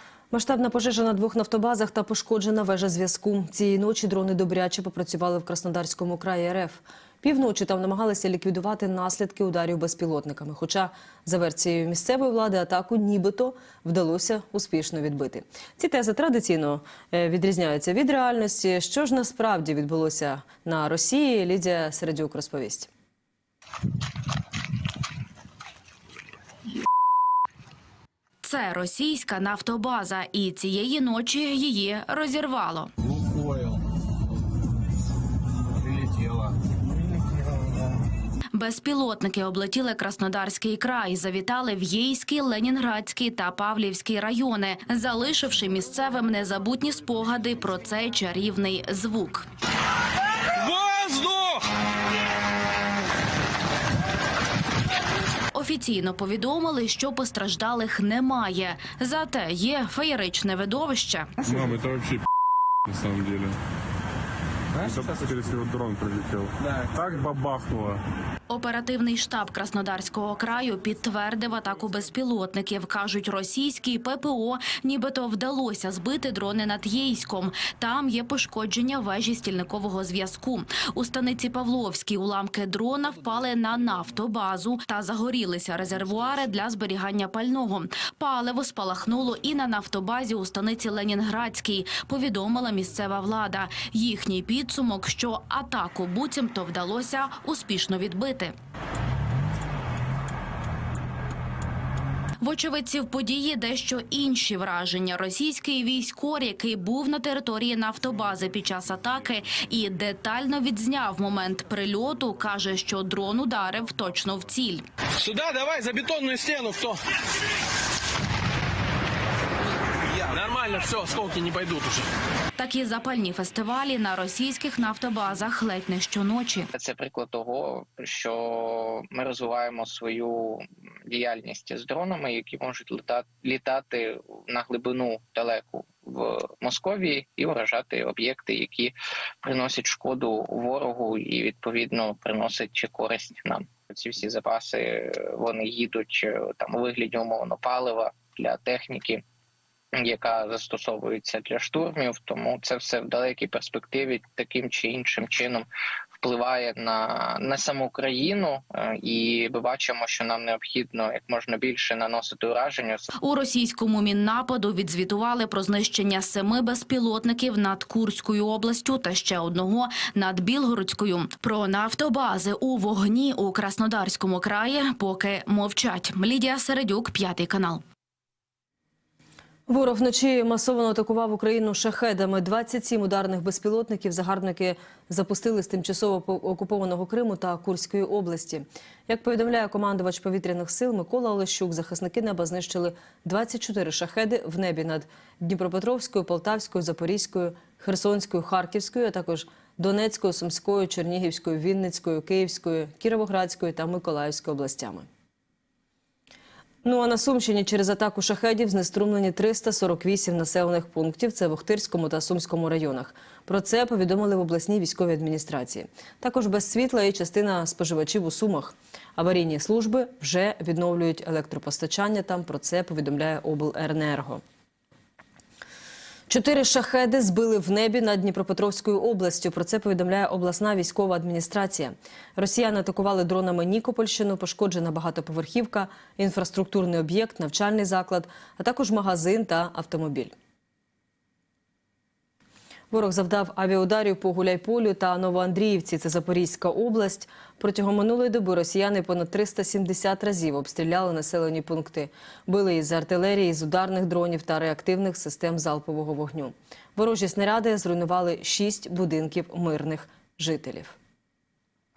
Масштабна пожежа на двох нафтобазах та пошкоджена вежа зв'язку. Цієї ночі дрони добряче попрацювали в Краснодарському краї РФ. Півночі там намагалися ліквідувати наслідки ударів безпілотниками. Хоча, за версією місцевої влади, атаку нібито вдалося успішно відбити. Ці тези традиційно е, відрізняються від реальності. Що ж насправді відбулося на Росії? Лідія Середюк розповість. Це російська нафтобаза, і цієї ночі її розірвало. Безпілотники облетіли Краснодарський край, завітали в Єйський, Ленінградський та Павлівський райони, залишивши місцевим незабутні спогади про цей чарівний звук. Офіційно повідомили, що постраждалих немає. Зате є феєричне видовище. Мам, це взагалі на самом деле. Это, скорее всего, дрон прилетел. Да. Так бабахнуло. Оперативний штаб Краснодарського краю підтвердив атаку безпілотників. Кажуть, російській ППО нібито вдалося збити дрони над Єйськом. Там є пошкодження вежі стільникового зв'язку. У станиці Павловській уламки дрона впали на нафтобазу та загорілися резервуари для зберігання пального. Паливо спалахнуло і на нафтобазі у станиці Ленінградській. Повідомила місцева влада. Їхній підсумок, що атаку буцімто вдалося успішно відбити. В очевидців події дещо інші враження. Російський військор, який був на території нафтобази під час атаки і детально відзняв момент прильоту, каже, що дрон ударив точно в ціль. Сюда давай, за бетонну стіну. кто? Нормально, все, осколки не пойдут уже. Такі запальні фестивалі на російських нафтобазах ледь не щоночі. Це приклад того, що ми розвиваємо свою діяльність з дронами, які можуть літати, літати на глибину далеку в Московії і вражати об'єкти, які приносять шкоду ворогу і відповідно приносять користь нам. Ці всі запаси вони їдуть е, там у вигляді умовно палива для техніки. Яка застосовується для штурмів, тому це все в далекій перспективі таким чи іншим чином впливає на, на саму країну, е, і ми бачимо, що нам необхідно як можна більше наносити ураження У російському міннападу відзвітували про знищення семи безпілотників над Курською областю та ще одного над Білгородською. Про нафтобази у вогні у Краснодарському краї поки мовчать. Лідія Середюк, п'ятий канал. Ворог вночі масово атакував Україну шахедами. 27 ударних безпілотників загарбники запустили з тимчасово окупованого Криму та Курської області. Як повідомляє командувач повітряних сил Микола Олещук, захисники неба знищили 24 шахеди в небі над Дніпропетровською, Полтавською, Запорізькою, Херсонською, Харківською, а також Донецькою, Сумською, Чернігівською, Вінницькою, Київською, Кіровоградською та Миколаївською областями. Ну а на Сумщині через атаку шахедів знеструмлені 348 населених пунктів. Це в Охтирському та Сумському районах. Про це повідомили в обласній військовій адміністрації. Також без світла і частина споживачів у Сумах. Аварійні служби вже відновлюють електропостачання. Там про це повідомляє обленерго. Чотири шахеди збили в небі над Дніпропетровською областю. Про це повідомляє обласна військова адміністрація. Росіяни атакували дронами Нікопольщину, пошкоджена багатоповерхівка, інфраструктурний об'єкт, навчальний заклад, а також магазин та автомобіль. Ворог завдав авіаударів по Гуляйполю та Новоандріївці. Це Запорізька область. Протягом минулої доби росіяни понад 370 разів обстріляли населені пункти. Били із артилерії, з ударних дронів та реактивних систем залпового вогню. Ворожі снаряди зруйнували шість будинків мирних жителів.